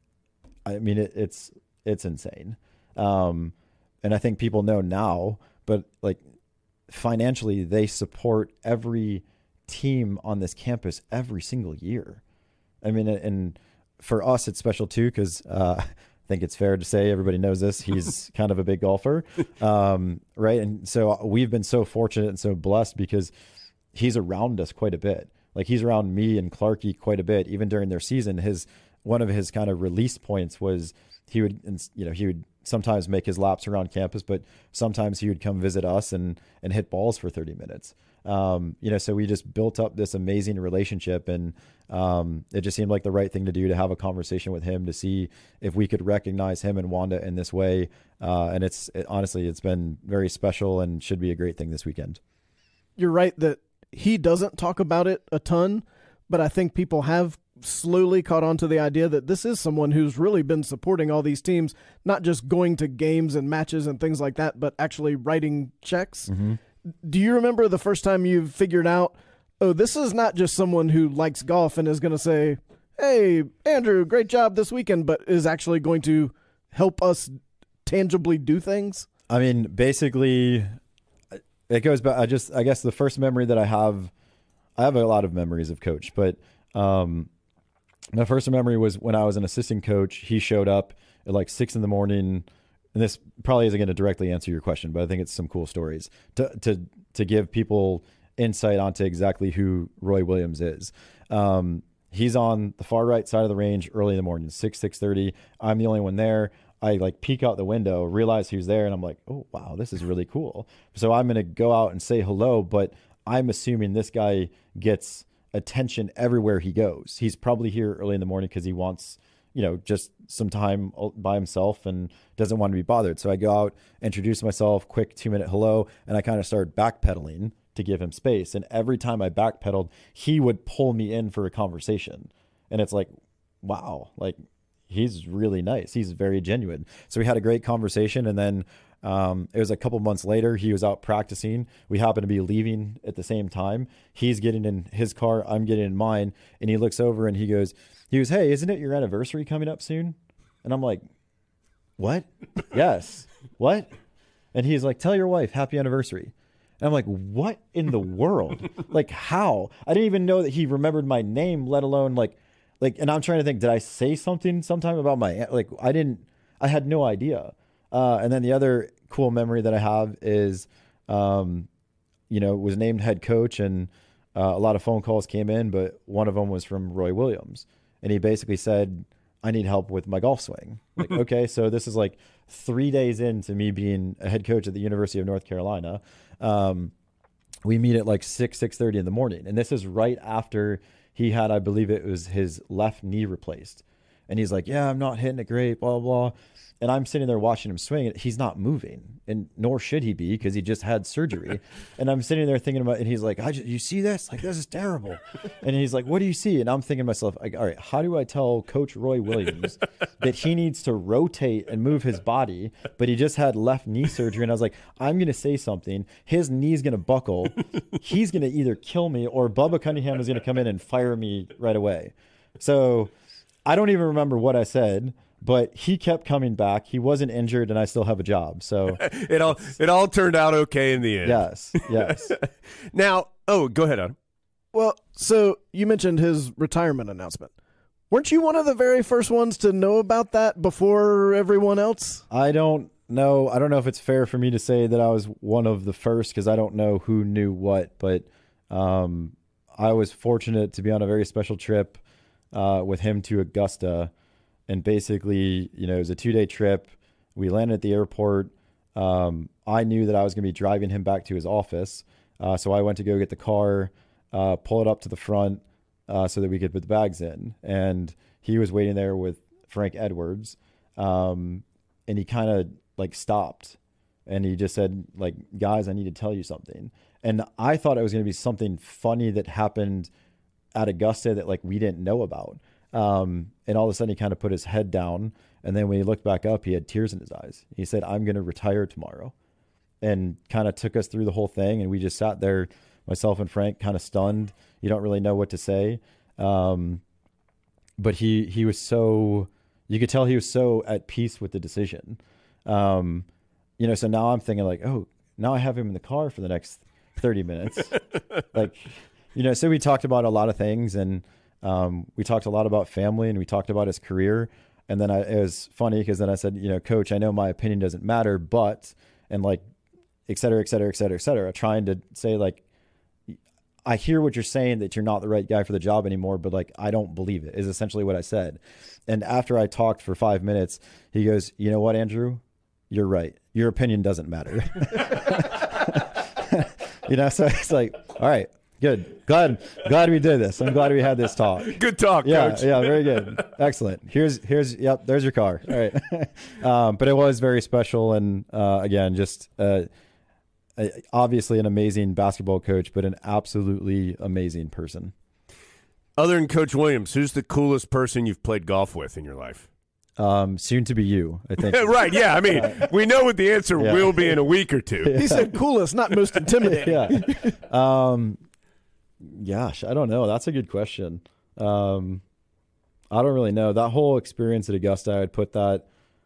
I mean it, it's it's insane. Um, and I think people know now, but like financially they support every team on this campus every single year. I mean, and for us, it's special too because uh, I think it's fair to say everybody knows this. He's kind of a big golfer, um, right? And so we've been so fortunate and so blessed because he's around us quite a bit. Like he's around me and Clarky quite a bit, even during their season. His one of his kind of release points was he would, you know, he would sometimes make his laps around campus, but sometimes he would come visit us and and hit balls for 30 minutes. Um, you know, so we just built up this amazing relationship, and um, it just seemed like the right thing to do to have a conversation with him to see if we could recognize him and Wanda in this way. Uh, and it's it, honestly, it's been very special and should be a great thing this weekend. You're right that he doesn't talk about it a ton, but I think people have slowly caught on to the idea that this is someone who's really been supporting all these teams, not just going to games and matches and things like that, but actually writing checks. Mm-hmm. Do you remember the first time you figured out, oh, this is not just someone who likes golf and is going to say, hey, Andrew, great job this weekend, but is actually going to help us tangibly do things? I mean, basically, it goes back. I just, I guess the first memory that I have, I have a lot of memories of coach, but um, my first memory was when I was an assistant coach. He showed up at like six in the morning, and this probably isn't going to directly answer your question, but I think it's some cool stories to to to give people insight onto exactly who Roy Williams is. Um, he's on the far right side of the range early in the morning, six six thirty. I'm the only one there. I like peek out the window, realize who's there, and I'm like, oh wow, this is really cool. So I'm gonna go out and say hello, but I'm assuming this guy gets attention everywhere he goes. He's probably here early in the morning because he wants, you know, just some time by himself and doesn't want to be bothered. So I go out, introduce myself, quick two minute hello, and I kind of start backpedaling to give him space. And every time I backpedaled, he would pull me in for a conversation. And it's like, wow, like he's really nice. He's very genuine. So we had a great conversation. And then um, it was a couple months later. He was out practicing. We happened to be leaving at the same time. He's getting in his car. I'm getting in mine. And he looks over and he goes, he goes, Hey, isn't it your anniversary coming up soon? And I'm like, What? yes. What? And he's like, Tell your wife happy anniversary. And I'm like, What in the world? like, how? I didn't even know that he remembered my name, let alone like, like, and I'm trying to think, did I say something sometime about my, like, I didn't, I had no idea. Uh, and then the other cool memory that I have is, um, you know, was named head coach, and uh, a lot of phone calls came in, but one of them was from Roy Williams, and he basically said, "I need help with my golf swing." Like, okay, so this is like three days into me being a head coach at the University of North Carolina. Um, we meet at like six six thirty in the morning, and this is right after he had, I believe, it was his left knee replaced, and he's like, "Yeah, I'm not hitting it great," blah blah. blah and I'm sitting there watching him swing, and he's not moving, and nor should he be because he just had surgery. and I'm sitting there thinking about, and he's like, I just, "You see this? Like this is terrible." and he's like, "What do you see?" And I'm thinking to myself, like, "All right, how do I tell Coach Roy Williams that he needs to rotate and move his body, but he just had left knee surgery?" And I was like, "I'm going to say something. His knee's going to buckle. He's going to either kill me or Bubba Cunningham is going to come in and fire me right away." So I don't even remember what I said but he kept coming back. He wasn't injured, and I still have a job. So it all it all turned out okay in the end. Yes, yes. now, oh, go ahead, Adam. Well, so you mentioned his retirement announcement. Weren't you one of the very first ones to know about that before everyone else? I don't know. I don't know if it's fair for me to say that I was one of the first because I don't know who knew what, but um, I was fortunate to be on a very special trip uh, with him to Augusta and basically, you know, it was a two day trip. We landed at the airport. Um, I knew that I was going to be driving him back to his office, uh, so I went to go get the car, uh, pull it up to the front uh, so that we could put the bags in. And he was waiting there with Frank Edwards, um, and he kind of like stopped, and he just said, like, guys, I need to tell you something. And I thought it was going to be something funny that happened at Augusta that like we didn't know about. Um, and all of a sudden, he kind of put his head down. And then when he looked back up, he had tears in his eyes. He said, I'm going to retire tomorrow. And kind of took us through the whole thing. And we just sat there, myself and Frank, kind of stunned. You don't really know what to say. Um, but he, he was so, you could tell he was so at peace with the decision. Um, you know, so now I'm thinking, like, oh, now I have him in the car for the next 30 minutes. like, you know, so we talked about a lot of things, and um, we talked a lot about family, and we talked about his career. And then I, it was funny because then I said, you know, coach, I know my opinion doesn't matter, but and like, et cetera, et cetera, et cetera, et cetera, trying to say like, I hear what you're saying that you're not the right guy for the job anymore, but like I don't believe it is essentially what I said. And after I talked for five minutes, he goes, "You know what, Andrew? You're right. Your opinion doesn't matter." you know, so it's like, all right, good, glad, glad we did this. I'm glad we had this talk. Good talk, Yeah, coach. yeah, very good, excellent. Here's, here's, yep, there's your car. All right, um, but it was very special, and uh, again, just. Uh, uh, obviously an amazing basketball coach, but an absolutely amazing person. Other than Coach Williams, who's the coolest person you've played golf with in your life? Um, soon to be you, I think. right. Yeah. I mean, we know what the answer Yeah. will be in a week or two. He said coolest, not most intimidating. yeah. Um, gosh, I don't know. That's a good question. Um, I don't really know. That whole experience at Augusta, I would put that